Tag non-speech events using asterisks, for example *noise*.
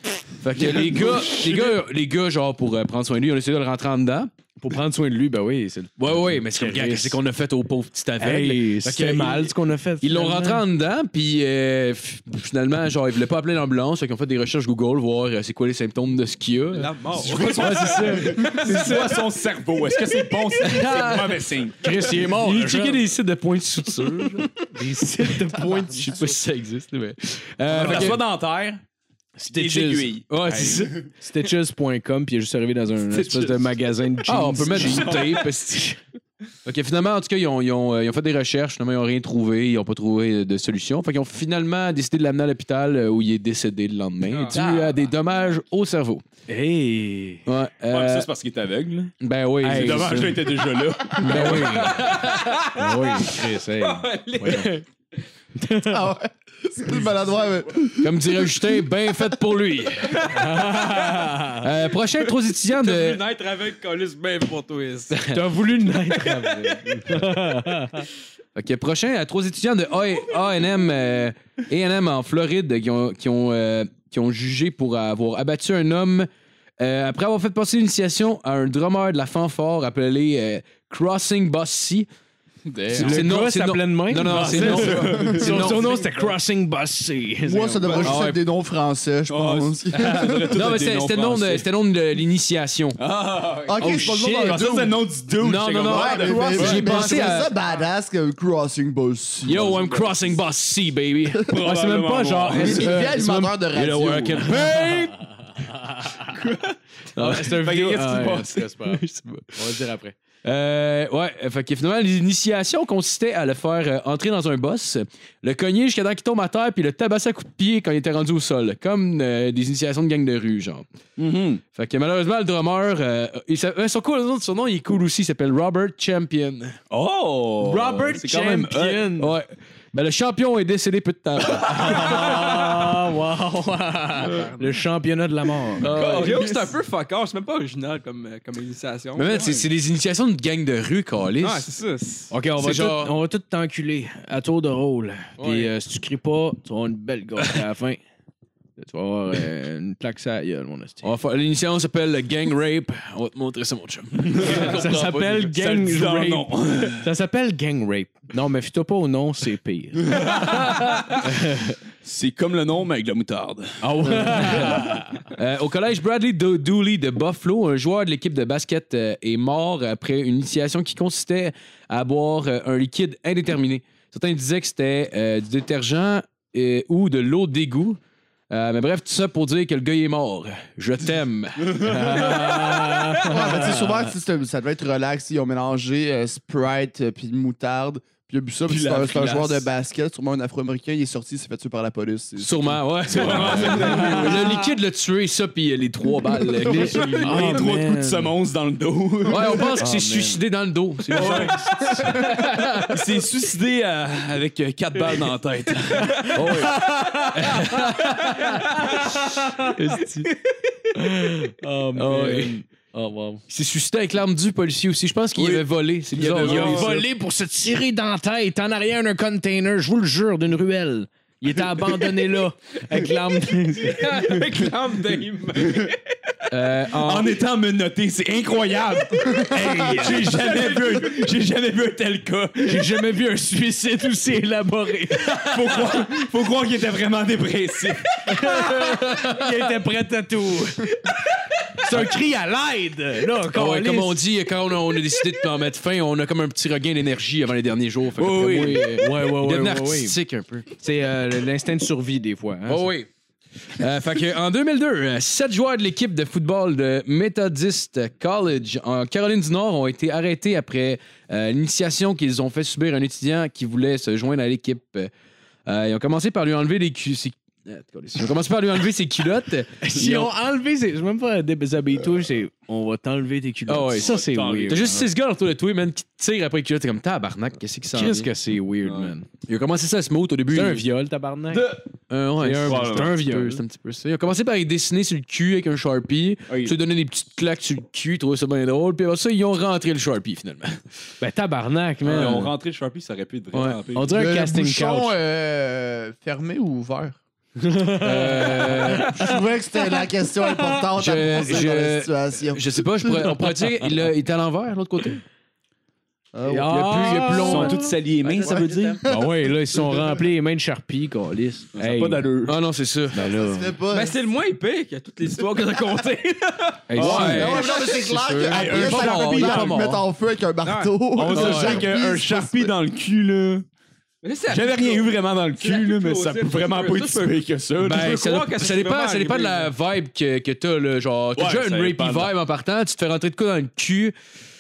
Fait que les gars, les gars, les gars, genre, pour euh, prendre soin de lui, on essayé de le rentrer en dedans. Pour prendre soin de lui, ben oui, c'est... Ouais, ouais, mais c'est comme, Chris. regarde, qu'est-ce qu'on a fait au pauvre petit aveugle? Ah, Hey, Fait que c'est il- mal ce qu'on a fait. ils l'ont finalement. rentré en dedans, puis euh, f- finalement, genre, ils voulaient pas appeler l'ambulance, fait qu'ils ont fait des recherches Google, voir euh, c'est quoi les symptômes de ce qu'il y a. *laughs* La mort. *laughs* C'est quoi son cerveau? Est-ce que c'est bon signe? C'est mauvais signe. Chris, il est mort. Il le a checké des sites de points de suture. genre. *laughs* des sites de points *laughs* de suture. Je sais pas si ça existe, mais. Euh, fait que- Soit dentaire, des Stitches. aiguilles. Ouais, c'est ça. *laughs* Stitches.com, puis il est juste arrivé dans un espèce de magasin de jeans. Ah, on peut mettre du tape. esti. Ok, finalement, en tout cas, ils ont, ils ont, euh, ils ont fait des recherches, finalement, ils n'ont rien trouvé, ils n'ont pas trouvé euh, de solution. Fait qu'ils ont finalement décidé de l'amener à l'hôpital euh, où il est décédé le lendemain, dû à des dommages au cerveau. Hey! Ouais, Ah. Ouais, euh, mais ça, c'est parce qu'il est aveugle. ben oui. C'est dommage, ça. il était déjà là. Ben oui. Ben Ah oui, Chris, hey. Ah ouais. C'est plus maladroit, mais. Comme dirait Justin, bien fait pour lui. *laughs* Euh, prochain, trois étudiants de. Naître avec Colis, ben pour twist. *laughs* T'as voulu naître avec. Ok, prochain, à trois étudiants de A- A&M euh, A&M en Floride qui ont, qui, ont, euh, qui ont jugé pour avoir abattu un homme euh, après avoir fait passer l'initiation à un drummer de la fanfare appelé euh, Crossing Bossy. C'est Le gars c'est non, c'est non. s'appelait de même? Non, non, Ah, c'est non. C'est Son non. surnom, c'était Crossing Bossy. Moi, ça devrait Ah juste ouais. être des noms français, je Ah, pense. Non, mais c'était c'était le nom de- c'était le nom de l'initiation. Ah, *laughs* Ok, Oh, c'est pas shit. le nom ça, d'un c'est le dude. nom du dude. Non, J'étais non, comme, non, ouais, Ouais, ben, mais- mais- Crossing- mais- j'ai mais pensé je trouvais à- ça badass que Crossing Boss. Yo, I'm crossing Bossy, baby. Ah, c'est même pas probablement genre. Il est S- euh, c'est même- animateur de radio. Ah, C'est un Fait que vidéo. qu'est-ce qui Ah, se ouais, passe? c'est pas grave. On va le dire après. Euh, ouais, euh, fait que finalement, l'initiation consistait à le faire euh, entrer dans un boss, le cogner jusqu'à temps qu'il tombe à terre, puis le tabasser à coups de pied quand il était rendu au sol, comme euh, des initiations de gang de rue, genre. *laughs* Mhm. Fait que malheureusement, le drummer, euh, il s'a- euh, son, cool, son nom, il est cool aussi, il s'appelle Robert Champion. Oh! Robert C'est quand même hot. Champion. Ouais. Ben, le champion est décédé peu de temps. après. *laughs* Ah, wow! le championnat de la mort. Ah, Oh, Yo, c'est un peu fuckard, c'est même pas original comme, euh, comme initiation. Mais man, c'est c'est des initiations de gang de rue, Calis. Ouais, c'est ça. *laughs* c'est- Ok, on va, C'est genre- tout, on va tout t'enculer à tour de rôle. Puis Ouais. euh, si tu cries pas, tu vas avoir une belle gosse à la fin. Tu vas avoir euh, une plaque sur la gueule, mon hostie. On va faire- L'initiation s'appelle le gang rape. On va te montrer ça, mon chum. Ça s'appelle Ça le gang dit dans le nom. rape. Ça s'appelle gang rape. Non, mais fais-toi pas au nom, c'est pire. C'est comme le nom, mais avec de la moutarde. Ah ouais. Euh, au collège Bradley Do- Dooley de Buffalo, un joueur de l'équipe de basket euh, est mort après une initiation qui consistait à boire euh, un liquide indéterminé. Certains disaient que c'était euh, du détergent euh, ou de l'eau d'égout. Euh, mais bref, tout ça pour dire que le gars il est mort. Je t'aime. Ouais, mais tu sais, souvent, tu sais, c'est- ça devait être relax. Ils ont mélangé euh, Sprite euh, puis moutarde. Puis il a bu ça. Puis Puis c'est la un, c'est un frilasse. joueur de basket, sûrement un afro-américain. Il est sorti, il s'est fait tuer par la police. C'est- Sûrement, ouais. le liquide l'a tué, ça, puis euh, les trois balles. euh, qui l'ont suivi. Les Oh, trois man. coups de semonce dans le dos. *laughs* Ouais, on pense qu'il s'est man. suicidé dans le dos. C'est *laughs* Il s'est suicidé euh, avec euh, quatre balles dans la tête. *laughs* Oh, Ah oui. Il s'est suicidé avec l'arme du policier aussi. Je pense qu'il Oui. avait volé. C'est bizarre. hein. avait Ils Il ont a volé. volé pour se tirer dans la tête en arrière d'un container, je vous le jure, d'une ruelle. Il était abandonné là, avec *laughs* l'arme. Avec l'âme d'Aïm. Euh, en- En étant menotté, c'est incroyable. Hey, j'ai jamais vu, un- j'ai jamais vu un tel cas. J'ai jamais vu un suicide aussi élaboré. Faut croire, faut croire qu'il était vraiment dépressif. *laughs* Il était prêt à tout. C'est un cri à l'aide. Là, Ah ouais, câlisse. comme on dit, quand on a, on a décidé de en mettre fin, on a comme un petit regain d'énergie avant les derniers jours. Fait que Oui, après oui. moi, euh, Ouais, ouais, il ouais, devenait ouais, ouais. artistique un peu. C'est euh, l'instinct de survie des fois. hein. Oh oui. Euh, fait que, en 2002, euh, sept joueurs de l'équipe de football de Methodist College en Caroline du Nord ont été arrêtés après euh, l'initiation qu'ils ont fait subir à un étudiant qui voulait se joindre à l'équipe. Euh, ils ont commencé par lui enlever les cu- ses... Euh, Ils ont commencé par lui enlever ses *laughs* culottes. Si Ils on ont- enlevé, c'est c'est même pas déshabille-toi, c'est on va t'enlever tes culottes. Ah ouais, ça, c'est t'enlever. weird. T'as juste six gars autour de toi, man, qui te tirent après les culottes. T'es comme tabarnak, qu'est-ce qui s'en Qu'est-ce vient? que c'est weird, Ouais. man? Il a commencé ça à se moutre au début. C'est un il- viol, tabarnak. Euh, ouais, C'est un- c'est c'est un un petit viol. peu- C'est un petit peu ça. Il a commencé par y dessiner sur le cul avec un Sharpie. Oui. Tu lui donnais des petites claques sur le cul, il trouvait ça bien drôle. Puis après ça, ils ont rentré le Sharpie *laughs* finalement. Ben, tabarnak, man. on rentrait le Sharpie, ça aurait pu être vraiment pire. On dirait Le un casting bouchon, couch. euh, fermé ou ouvert? Euh, Je trouvais que c'était la question importante Je- à poser dans la je- situation. Je sais pas, je pourrais- on pourrait dire il, a- il était à l'envers, l'autre côté. Ah, ouais. Ah, il y a plus Ils sont longtemps. tous saliés les mains, ça veut dire? Ah ouais, là, ils se sont remplis les mains de Sharpie, câlisse. Ça a Hey. Pas d'allure. Ah non, c'est ça. Ben Ça là. se fait pas. Ben, c'est le moins épais que toutes les histoires que t'as contées. Hey, Ouais. c'est- Ah ouais, non, mais c'est clair que après, un ça pas mort, fait un bien pas de mort. mettre en feu avec un marteau. On Un se jette un c'est pas- Sharpie dans le cul, là. Mais ça, J'avais rien eu c'est- vraiment dans le la cul, là, mais plus ça peut plausible, vraiment ça, pas ça, être ça, si pire que ça. Ben, là. peux ça, dépend- croire que ça ça s'est dépend, vraiment ça dépend de la vibe que, que t'as, là. Genre, t'as Ouais, déjà une ça rapey dépend de la- vibe en partant, tu te fais rentrer de quoi dans le cul.